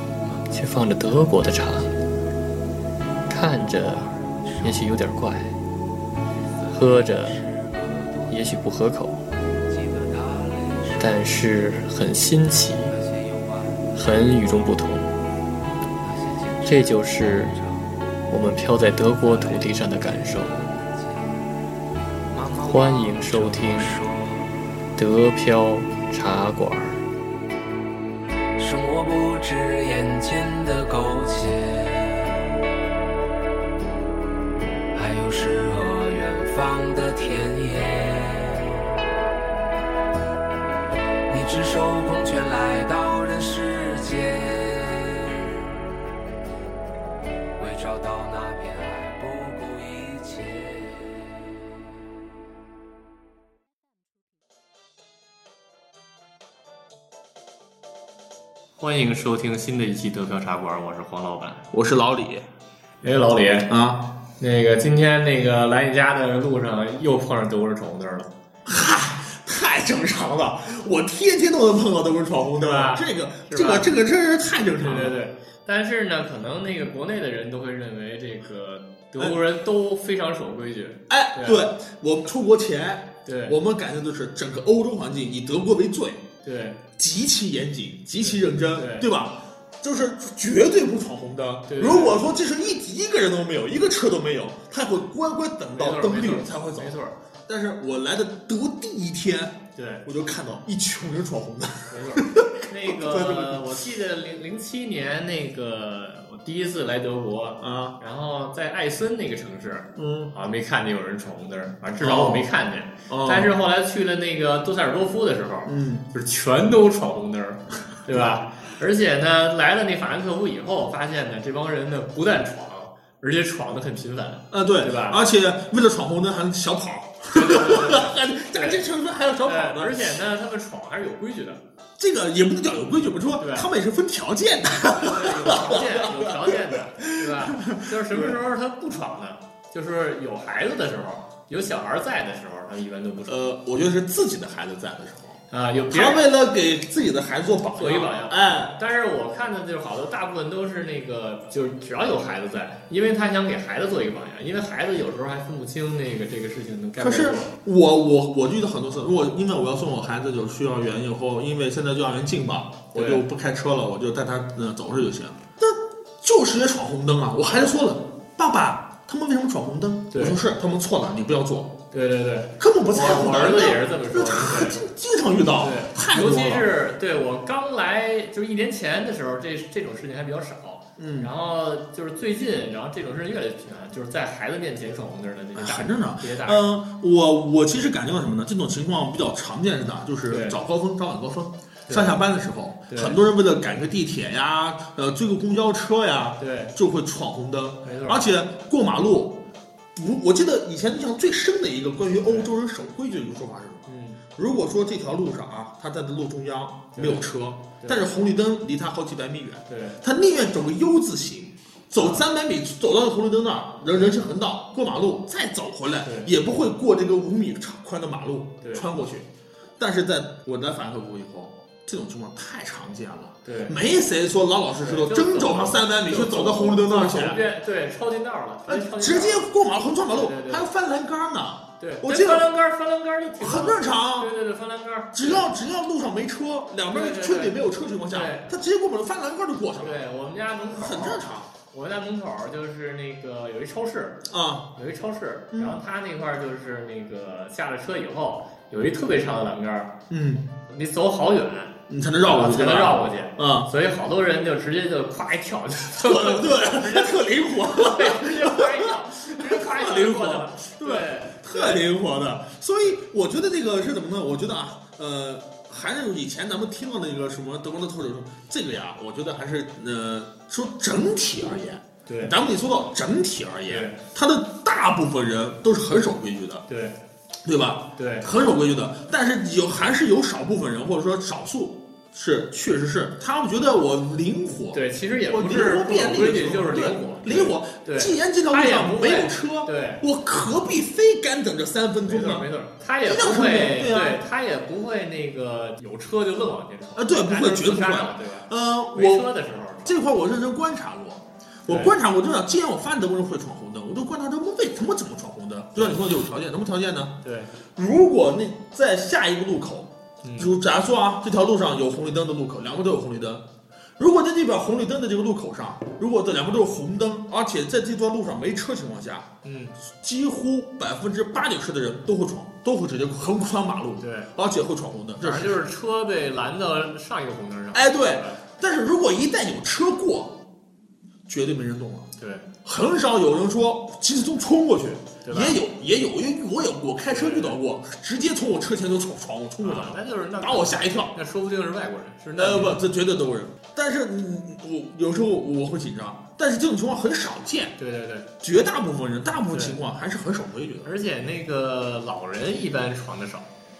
却放着德国的茶，看着也许有点怪，喝着也许不合口，但是很新奇，很与众不同。这就是我们飘在德国土地上的感受。欢迎收听德飘茶馆。止眼前的苟且，还有诗和远方的田野。你赤手空拳来到人世间，为找到那片爱不顾一切。欢迎收听新的一期德飘茶馆，我是黄老板。我是老李。哎，老李，啊，那个今天那个来你家的路上又碰上德国人闯红灯了，嗨，太正常了，我天天都能碰到德国人闯红灯。这个这个这个真是太正常了。对对对。但是呢，可能那个国内的人都会认为这个德国人都非常守规矩，哎，对。对我们出国前，对。我们感觉的是整个欧洲环境以德国为最，对极其严谨，极其认真，对吧？就是绝对不闯红灯。如果说这是一一个人都没有，一个车都没有，他会乖乖等到灯绿没错才会走没。错，但是我来的德第一天，对。我就看到一群人闯红灯。没错，那个 我记得零零七年那个我第一次来德国，啊，然后在艾森那个城市嗯，啊，没看见有人闯红灯，反正至少我没看见。哦。但是后来去了那个杜塞尔多夫的时候，嗯，就是全都闯红灯，对吧？而且呢，来了那法兰克福以后，发现呢这帮人呢不但闯，而且闯的很频繁。啊，对。对吧？而且为了闯红灯还小跑，对对对对在 这城市还要找跑的，而且呢，他们闯还是有规矩的，这个也不能叫有规矩，不说对他们也是分条件的。有条件有条件的，对吧？就是什么时候他不闯呢？就是有孩子的时候，有小孩在的时候，他们一般都不闯呃，我觉得是自己的孩子在的时候，啊。有别人，他为了给自己的孩子做榜样，做一榜样哎，但是我看的就是好多大部分都是那个，就是只要有孩子在，因为他想给孩子做一个榜样，因为孩子有时候还分不清那个这个事情能该不可是该做。我我我遇到很多次，如果因为我要送我孩子就去幼儿园以后，因为现在幼儿园近嘛，我对就不开车了，我就带他嗯走着就行。那就是也闯红灯啊！我孩子说了，爸爸，他们为什么闯红灯？对我说是，他们错了，你不要做，对对对，根本不在乎的。我我儿子也是这么说经经常遇到，尤其是对我刚来就是一年前的时候，这这种事情还比较少。嗯，然后就是最近，然后这种事情越来越频繁，就是在孩子面前闯红灯的这些大，很正常。嗯，我我其实感觉到什么呢？这种情况比较常见是哪？就是早高峰、早晚高峰，上下班的时候，对很多人为了赶个地铁呀，呃，追个公交车呀，对，就会闯红灯，没错。而且过马路。不，我记得以前印象最深的一个关于欧洲人守规矩的一个说法是什么？嗯，如果说这条路上啊，他在路中央没有车，但是红绿灯离他好几百米远，对他宁愿走个 U 字形，走三百米走到红绿灯那儿，人人行横道过马路，再走回来，也不会过这个五米长宽的马路对穿过去。但是在我在法兰克福以后，这种情况太常见了，对，没谁说老老实实的真走上三百米去走到红绿灯那儿去，走遍对超近道了，呃直接过马路横穿马路还要翻栏杆呢，对，我记得翻栏杆儿翻栏杆儿就挺很正常对。对对，翻栏杆儿。只要只要路上没车，两边车里没有车情况下，他直接过马路翻栏杆就过去了，对我们家门口很正常我们家门口就是那个有一超市，啊。有一超市，嗯然后他那块儿就是那个下了车以后有一特别长的栏杆儿，嗯，你走好远你才能绕过去，才能绕过去，啊。所以好多人就直接就咵一跳，就 对特灵活，对，直接咵一跳，直接咵一跳就过去了，对特灵活的。所以我觉得这个是怎么呢？我觉得啊，呃，还是以前咱们听到那个什么德国的特者说，这个呀，我觉得还是呃，说整体而言，对咱们得说到整体而言，他的大部分人都是很守规矩的，对对吧？对很守规矩的，但是有还是有少部分人或者说少数是确实是，他们觉得我灵活，对，其实也不是不活便就是灵活，灵活。对，既然这条路上没有车，对。我何必非干等这三分钟呢？没错没错，他也不会，对啊他也不会那个有车就愣往前冲啊对不会绝不会对吧？呃，没我车的时候，这块我认真观察过，我观察过，就想，既然我发现德国人会闯红灯，我就观察他们为什么怎么闯红灯。就像你说的有条件，什么条件呢？对，如果那在下一个路口，嗯就假如说啊，这条路上有红绿灯的路口，两边都有红绿灯。如果在这边红绿灯的这个路口上，如果这两边都是红灯，而且在这段路上没车情况下，嗯，几乎百分之八九十的人都会闯，都会直接横穿马路，对，而且会闯红灯。这正就是车被拦到上一个红灯上，哎对但是如果一旦有车过，绝对没人动了。对，很少有人说急匆匆冲过去，对吧？也有也有，因为我有我开车遇到过，直接从我车前就闯闯冲过去啊了，那就是那把我吓一跳。那说不定是外国人，是那呃不，这绝对都是。但是你我有时候我会紧张，但是这种情况很少见，对对对，绝大部分人大部分情况还是很守规矩的。而且那个老人一般闯的少，